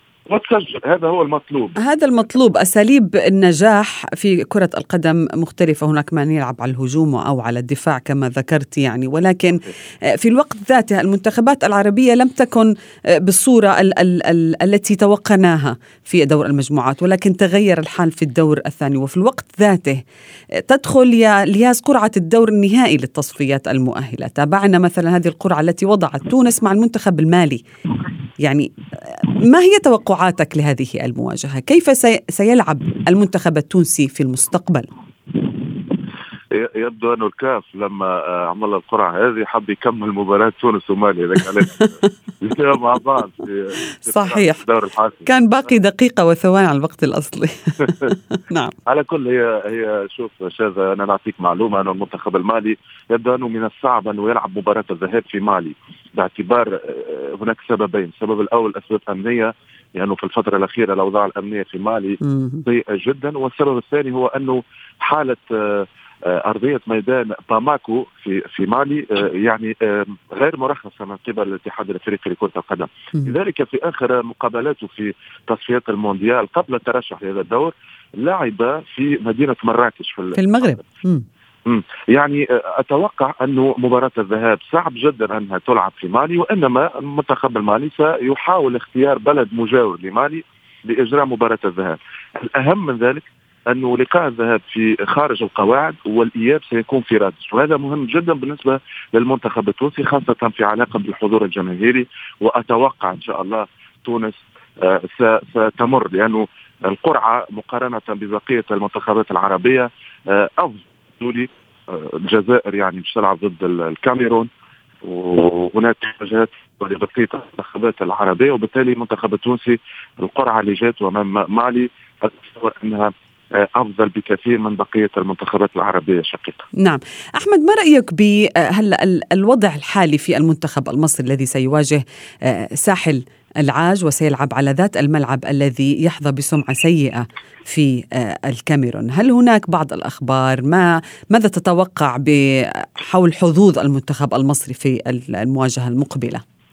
وتسجل هذا هو المطلوب. هذا المطلوب. أساليب النجاح في كرة القدم مختلفة. هناك من يلعب على الهجوم أو على الدفاع كما ذكرت يعني. ولكن في الوقت ذاته المنتخبات العربية لم تكن بالصورة ال- ال- ال- التي توقعناها في دور المجموعات ولكن تغير الحال في الدور الثاني. وفي الوقت ذاته تدخل يا لياس قرعة الدور النهائي للتصفيات المؤهلة. تابعنا مثلا هذه القرعة التي وضعت تونس مع المنتخب المالي. يعني ما هي توقعاتك لهذه المواجهة؟ كيف سيلعب المنتخب التونسي في المستقبل؟ يبدو أنه الكاف لما آه، عمل القرعة هذه حب يكمل مباراة تونس ومالي. اذا كانت مع بعض في صحيح. الدور الحاسم. كان باقي دقيقة وثواني على الوقت الأصلي. نعم. على كل هي هي شوف شاذة أنا نعطيك معلومة أنه المنتخب المالي يبدو أنه من الصعب أنه يلعب مباراة الذهاب في مالي. باعتبار آه، هناك سببين، السبب الأول أسباب أمنية. لأنه في الفترة الأخيرة الأوضاع الأمنية في مالي سيئة جدا. والسبب الثاني هو أنه حالة آه، آه، أرضية ميدان باماكو في في مالي يعني غير مرخصة من قبل الاتحاد الأفريقي لكرة القدم. لذلك في آخر مقابلاته في تصفيات المونديال قبل الترشح لهذا الدور لعب في مدينة مراكش في, في المغرب. يعني أتوقع أنه مباراة الذهاب صعب جدا أنها تلعب في مالي وإنما المنتخب المالي سيحاول اختيار بلد مجاور لمالي لإجراء مباراة الذهاب. الأهم من ذلك أنه لقاء الذهاب في خارج القواعد والإياب سيكون في رادس وهذا مهم جدا بالنسبة للمنتخب التونسي خاصة في علاقة بالحضور الجماهيري. وأتوقع إن شاء الله تونس آه، ستمر لأنه القرعة مقارنة ببقية المنتخبات العربية آه، أفضل. لي آه، الجزائر يعني مش تلعب ضد الكاميرون. وهناك مواجهات لبقيه المنتخبات العربية وبالتالي المنتخب التونسي القرعة اللي جات امام مالي اتصور أنها أفضل بكثير من بقية المنتخبات العربية شقيقة. نعم، أحمد ما رأيك بهلا الوضع الحالي في المنتخب المصري الذي سيواجه ساحل العاج وسيلعب على ذات الملعب الذي يحظى بسمعة سيئة في الكاميرون، هل هناك بعض الأخبار ما ماذا تتوقع حول حظوظ المنتخب المصري في المواجهة المقبلة؟